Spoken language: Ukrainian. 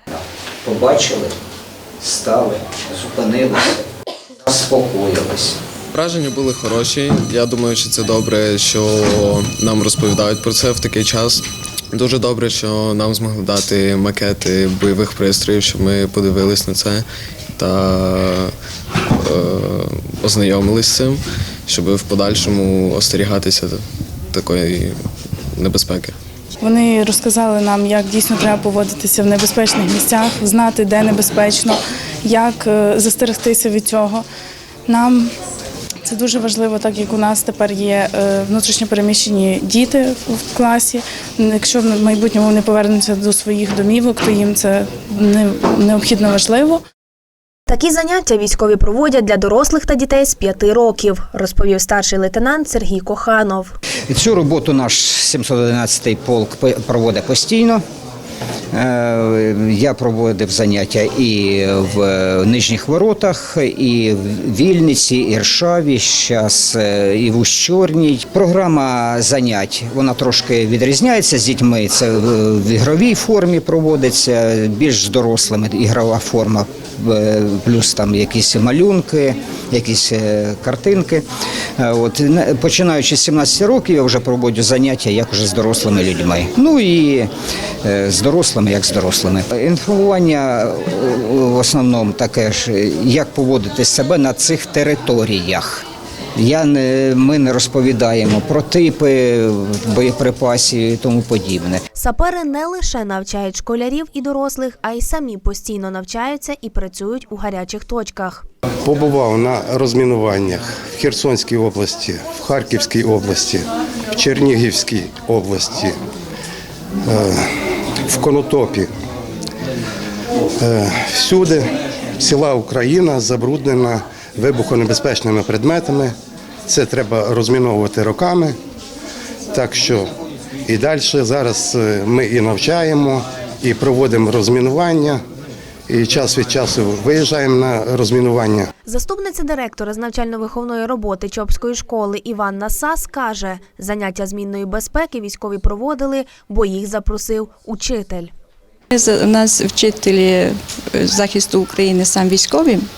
побачили, стали, зупинилися, заспокоїлися. Враження були хороші. Я думаю, що це добре, що нам розповідають про це в такий час. Дуже добре, що нам змогли дати макети бойових пристроїв, щоб ми подивились на це та е, ознайомились з цим, щоб в подальшому остерігатися такої небезпеки. Вони розказали нам, як дійсно треба поводитися в небезпечних місцях, знати, де небезпечно, як е, застерегтися від цього. Нам це дуже важливо, так як у нас тепер є е, внутрішньо переміщені діти в класі. Якщо в майбутньому вони повернуться до своїх домівок, то їм це необхідно важливо. Такі заняття військові проводять для дорослих та дітей з п'яти років, розповів старший лейтенант Сергій Коханов. Цю роботу наш 711-й полк проводить постійно. Е, Я проводив заняття і в Нижніх Воротах, і в Вільниці, і Ршаві, зараз і в Ущорній. Програма занять вона трошки відрізняється з дітьми. Це в ігровій формі проводиться, більш з дорослими ігрова форма, е, плюс там якісь малюнки, якісь е, картинки. Е, От починаючи з 17 років, я вже проводжу заняття як вже з дорослими людьми. Ну і е, з дорослими, як з дорослими. Інформування е, в основному таке ж, як поводити себе на цих територіях. Я не, ми не розповідаємо про типи боєприпасів і тому подібне. Сапери не лише навчають школярів і дорослих, а й самі постійно навчаються і працюють у гарячих точках. Побував на розмінуваннях в Херсонській області, в Харківській області, в Чернігівській області, е, в Конотопі. Е, Всюди ціла Україна забруднена вибухонебезпечними предметами. Це треба розміновувати роками. Так що і далі зараз е, ми і навчаємо, і проводимо розмінування, і час від часу виїжджаємо на розмінування. Заступниця директора з навчально-виховної роботи Чопської школи Іванна Сас каже, заняття змінної безпеки військові проводили, бо їх запросив учитель. У нас вчитель е, захисту України сам військовий,